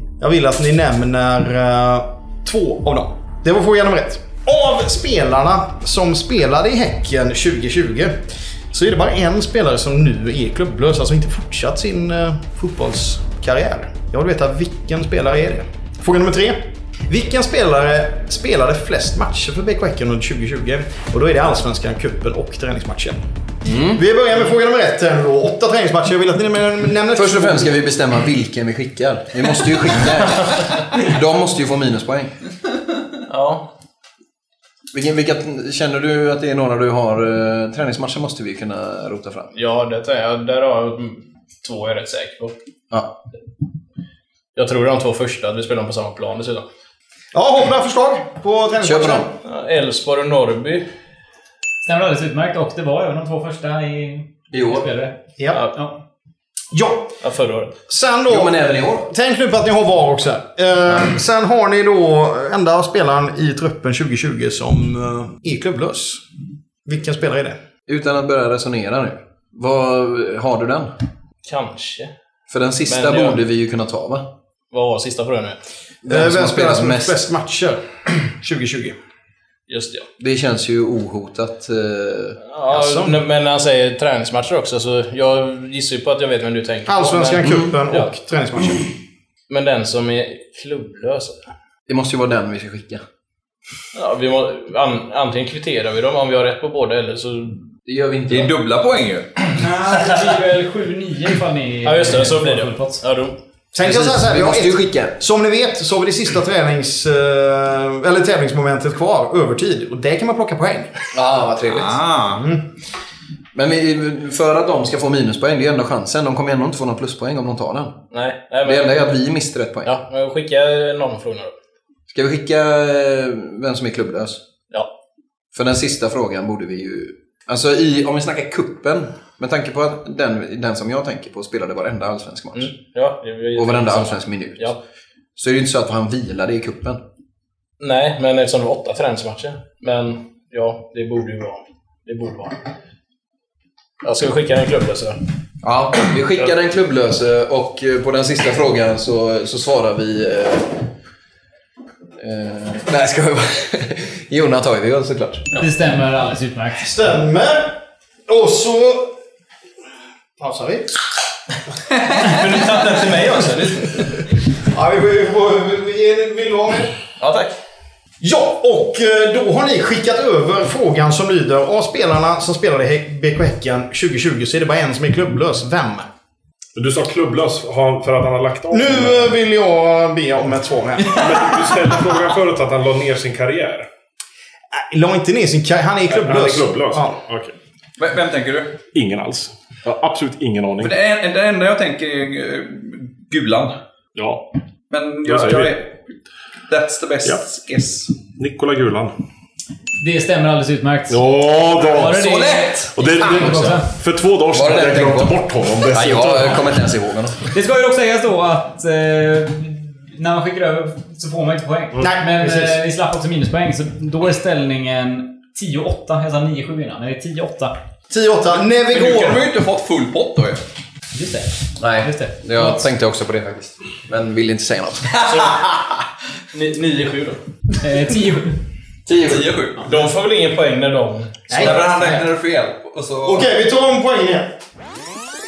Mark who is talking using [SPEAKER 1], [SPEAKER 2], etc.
[SPEAKER 1] Jag vill att ni nämner eh, två av dem. Det var fråga nummer ett. Av spelarna som spelade i Häcken 2020 så är det bara en spelare som nu är klubblös, alltså inte fortsatt sin eh, fotbollskarriär. Jag vill veta vilken spelare är det? Fråga nummer tre. Vilken spelare spelade flest matcher för BK Häcken under 2020? Och då är det Allsvenskan, cupen och träningsmatchen. Vi börjar med fråga nummer ett. här nu då. Åtta träningsmatcher. Jag vill att ni nämner- nämner
[SPEAKER 2] Först och
[SPEAKER 1] två.
[SPEAKER 2] främst ska vi bestämma vilken vi skickar. Vi måste ju skicka en. De måste ju få minuspoäng.
[SPEAKER 3] Ja.
[SPEAKER 2] Vilken, vilka, känner du att det är några du har... eh, Träningsmatcher måste vi kunna rota fram.
[SPEAKER 4] Ja, det är, jag- där har jag mm, två jag är rätt säker på.
[SPEAKER 2] Ja.
[SPEAKER 4] Jag tror de två första, att vi spelar dem på samma plan dessutom.
[SPEAKER 1] Ja, har vi några förslag på
[SPEAKER 2] Kör på
[SPEAKER 1] träningsmatchen?
[SPEAKER 2] dem.
[SPEAKER 4] Ja, Elfsborg och Norrby.
[SPEAKER 5] Stämmer alldeles utmärkt och det var även de två första i...
[SPEAKER 2] I år.
[SPEAKER 5] Spelare.
[SPEAKER 1] Ja.
[SPEAKER 5] Ja.
[SPEAKER 1] ja.
[SPEAKER 4] Ja, förra året.
[SPEAKER 1] Sen då.
[SPEAKER 2] Jo, men även i år.
[SPEAKER 1] Tänk nu på att ni har VAR också. Eh, sen har ni då enda spelaren i truppen 2020 som eh, är klubblös. Vilken spelare är det?
[SPEAKER 2] Utan att börja resonera nu. Vad, har du den?
[SPEAKER 4] Kanske.
[SPEAKER 2] För den sista
[SPEAKER 4] Men jag-
[SPEAKER 2] borde vi ju kunna ta, va?
[SPEAKER 4] Vad var sista frågan nu?
[SPEAKER 2] Vem som har spelat
[SPEAKER 1] Eh, som
[SPEAKER 2] mest?
[SPEAKER 1] flest matcher 2020?
[SPEAKER 4] Just det, ja.
[SPEAKER 2] Det känns ju ohotat. eh,
[SPEAKER 4] Ja,
[SPEAKER 1] Jaså?
[SPEAKER 4] men när han säger träningsmatcher också, så jag gissar ju på att jag vet vem du tänker på,
[SPEAKER 1] Allsvenskan,
[SPEAKER 2] Mm.
[SPEAKER 4] men,
[SPEAKER 1] cupen
[SPEAKER 4] ja.
[SPEAKER 1] och träningsmatcher.
[SPEAKER 4] men den som är klubblös.
[SPEAKER 2] Det måste ju vara den vi ska skicka.
[SPEAKER 4] Ja, vi må, an, antingen kvitterar vi dem om vi har rätt på båda, eller så...
[SPEAKER 2] Det gör vi inte.
[SPEAKER 3] Det är dubbla poäng ju.
[SPEAKER 5] Nej, det blir väl 7-9 ifall ni...
[SPEAKER 4] Ja, just det. Så blir det.
[SPEAKER 5] Full pott.
[SPEAKER 4] Ja, då.
[SPEAKER 1] Sen kan jag säga så
[SPEAKER 2] Precis,
[SPEAKER 1] här, vi
[SPEAKER 2] vi
[SPEAKER 1] har
[SPEAKER 2] måste ju
[SPEAKER 1] ett
[SPEAKER 2] skicka.
[SPEAKER 1] Som ni vet så har vi det sista tränings, eh, eller tävlingsmomentet kvar, övertid. Och där kan man plocka poäng. mm.
[SPEAKER 2] Ah, vad trevligt.
[SPEAKER 3] Ah.
[SPEAKER 2] Men vi, för att de ska få minuspoäng, det är enda chansen. De kommer ändå inte få någon pluspoäng om de tar den.
[SPEAKER 4] Nej, nej
[SPEAKER 2] Det enda
[SPEAKER 4] men,
[SPEAKER 2] är att vi mister ett poäng.
[SPEAKER 4] ja, men skicka någon fråga då.
[SPEAKER 2] Ska vi skicka eh, vem som är klubblös?
[SPEAKER 4] Ja.
[SPEAKER 2] För den sista frågan borde vi ju... Alltså i, om vi snackar kuppen med tanke på att den, den som jag tänker på spelade varenda allsvensk match
[SPEAKER 4] Mm, ja, det blir
[SPEAKER 2] och varenda
[SPEAKER 4] samma.
[SPEAKER 2] allsvensk minut.
[SPEAKER 4] Ja.
[SPEAKER 2] Så är det ju inte så att han vilade i kuppen.
[SPEAKER 4] Nej, men eftersom det var åtta träningsmatcher. Men ja, det borde ju vara Det borde vara Jag ska skicka en klubblös då.
[SPEAKER 2] Ja, vi skickar den klubblöse och eh, på den sista frågan så, så svarar vi... Eh, eh, nej, ska jag Jonna tar vi väl såklart.
[SPEAKER 5] Det stämmer alldeles utmärkt.
[SPEAKER 1] Stämmer. Och så... Pausar vi.
[SPEAKER 3] Till mig också. Det-
[SPEAKER 1] Ja, vi, vi, vi, vi, vill du ha med?
[SPEAKER 3] Ja, tack.
[SPEAKER 1] Ja, och eh, då har ni skickat över frågan som lyder av spelarna som spelade i Hä- BK Häcken 2020 så är det bara en som är klubblös. Vem?
[SPEAKER 6] Men Du sa klubblös har- för att han har lagt av.
[SPEAKER 1] Nu eh, vill jag be om ett svar här.
[SPEAKER 6] Men du ställde frågan förut att han la ner sin karriär.
[SPEAKER 1] La inte ner sin karriär. Han är klubblös.
[SPEAKER 6] Han är klubblös.
[SPEAKER 1] Ja.
[SPEAKER 6] Okej.
[SPEAKER 3] V- Vem tänker du?
[SPEAKER 6] Ingen alls. Jag har absolut ingen aning.
[SPEAKER 3] För det, en, det enda jag tänker är eh, Gulan.
[SPEAKER 6] Ja.
[SPEAKER 3] Men
[SPEAKER 6] Jag
[SPEAKER 3] jag,
[SPEAKER 6] säger
[SPEAKER 3] jag
[SPEAKER 6] det.
[SPEAKER 3] är... That's the best
[SPEAKER 6] Ja.
[SPEAKER 3] guess.
[SPEAKER 6] Nikola Gulan.
[SPEAKER 5] Det stämmer alldeles utmärkt.
[SPEAKER 6] Ja,
[SPEAKER 5] Var
[SPEAKER 6] då.
[SPEAKER 5] det det?
[SPEAKER 6] Och det, det, för två dagar sedan
[SPEAKER 2] Var det
[SPEAKER 6] hade jag
[SPEAKER 2] den jag
[SPEAKER 6] glömt
[SPEAKER 2] tänkte på?
[SPEAKER 6] bort honom
[SPEAKER 2] Nej,
[SPEAKER 6] dessutom.
[SPEAKER 2] jag kommer inte ens ihåg honom.
[SPEAKER 5] Det ska ju dock sägas då att eh, när man skickar över så får man inte poäng.
[SPEAKER 1] Nej,
[SPEAKER 5] men
[SPEAKER 1] Mm. precis.
[SPEAKER 5] eh, vi slapp också minuspoäng, så då är ställningen 10-8. Jag sa 9-7 innan, men det är 10-8.
[SPEAKER 1] 10-8.
[SPEAKER 3] Du kan
[SPEAKER 1] Nevigor.
[SPEAKER 3] ju inte fått full pott då ju.
[SPEAKER 5] Just det.
[SPEAKER 2] Nej,
[SPEAKER 5] Just det.
[SPEAKER 2] jag tänkte också på det faktiskt. Men vill inte säga något.
[SPEAKER 4] 9-7 då.
[SPEAKER 5] Eh, 10-7.
[SPEAKER 3] 10-7.
[SPEAKER 4] De får väl ingen poäng när de...
[SPEAKER 3] Nej, men han räknade fel. Och så...
[SPEAKER 1] Okej, vi tar om poängen igen.